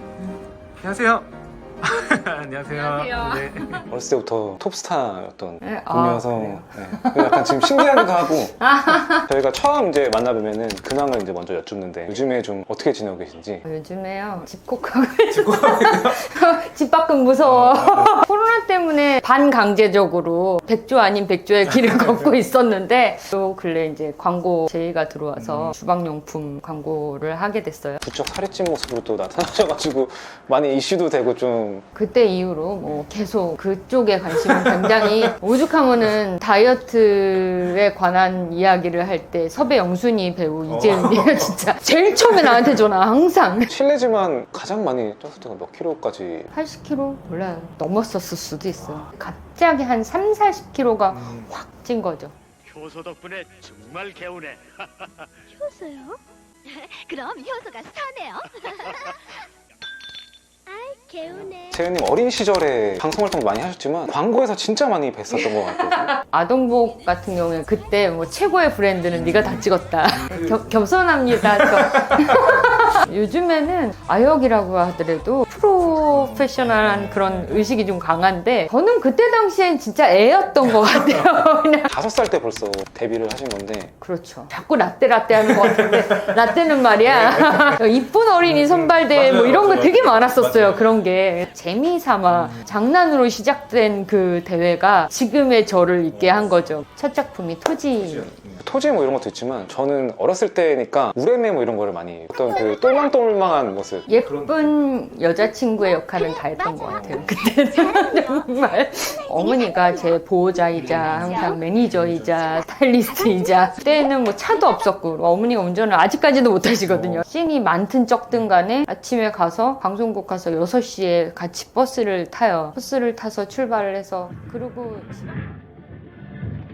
안녕하세요. 안녕하세요. 안녕하세요. 네. 어렸을 때부터 톱스타였던 네, 아, 분이어서 그래요? 네. 약간 지금 신기하기도 하고 저희가 처음 이제 만나뵈면은 근황을 이제 먼저 여쭙는데 요즘에 좀 어떻게 지내고 계신지 요즘에요 집콕하고 집 밖은 무서워 코로나 때문에 반강제적으로 백조 아닌 백조의 길을 걷고 있었는데 또 근래 이제 광고 제의가 들어와서 주방용품 광고를 하게 됐어요. 부쩍 살이 찐 모습으로 또 나타나셔가지고 많이 이슈도 되고 좀. 그때 이후로 뭐 계속 그쪽에 관심은 굉장히 오죽하면은 다이어트에 관한 이야기를 할 때 섭외 영순이 배우 이재은이가 진짜 제일 처음에 나한테 전화 항상. 실례지만 가장 많이 쪘을 때가 몇 킬로까지? 80kg 몰라요. 넘었었을 수도 있어요. 갑자기 한 3, 40kg가 확찐 거죠. 효소 덕분에 정말 개운해. 효소요? 그럼 효소가 스타네요. 아이 개운해. 재현님 어린 시절에 방송 활동 많이 하셨지만 광고에서 진짜 많이 뵀었던 것 같거든요 아동복 같은 경우에 그때 뭐 최고의 브랜드는 네가 다 찍었다. 겸, 겸손합니다. 저. 요즘에는 아역이라고 하더라도 프로페셔널한 그런 의식이 좀 강한데 저는 그때 당시엔 진짜 애였던 것 같아요. 그냥 다섯 살 때 벌써 데뷔를 하신 건데 그렇죠. 자꾸 라떼 라떼 하는 것 같은데 라떼는 말이야 이쁜 어린이 선발대회 뭐 이런 거 되게 많았었어요. 그런 게 재미삼아 장난으로 시작된 그 대회가 지금의 저를 있게 한 거죠. 첫 작품이 토지. 토지 뭐 이런 것도 있지만 저는 어렸을 때니까 우레메 뭐 이런 거를 많이 어떤 그 똘망똘망한 모습 예쁜 여자친구의 역할은 다 했던 것 같아요. 그때는 정말 어머니가 제 보호자이자 항상 매니저이자 스타일리스트이자 그때는 뭐 차도 없었고 어머니가 운전을 아직까지도 못 하시거든요. 씬이 많든 적든 간에 아침에 가서 방송국 가서 6시에 같이 버스를 타요. 버스를 타서 출발을 해서 그리고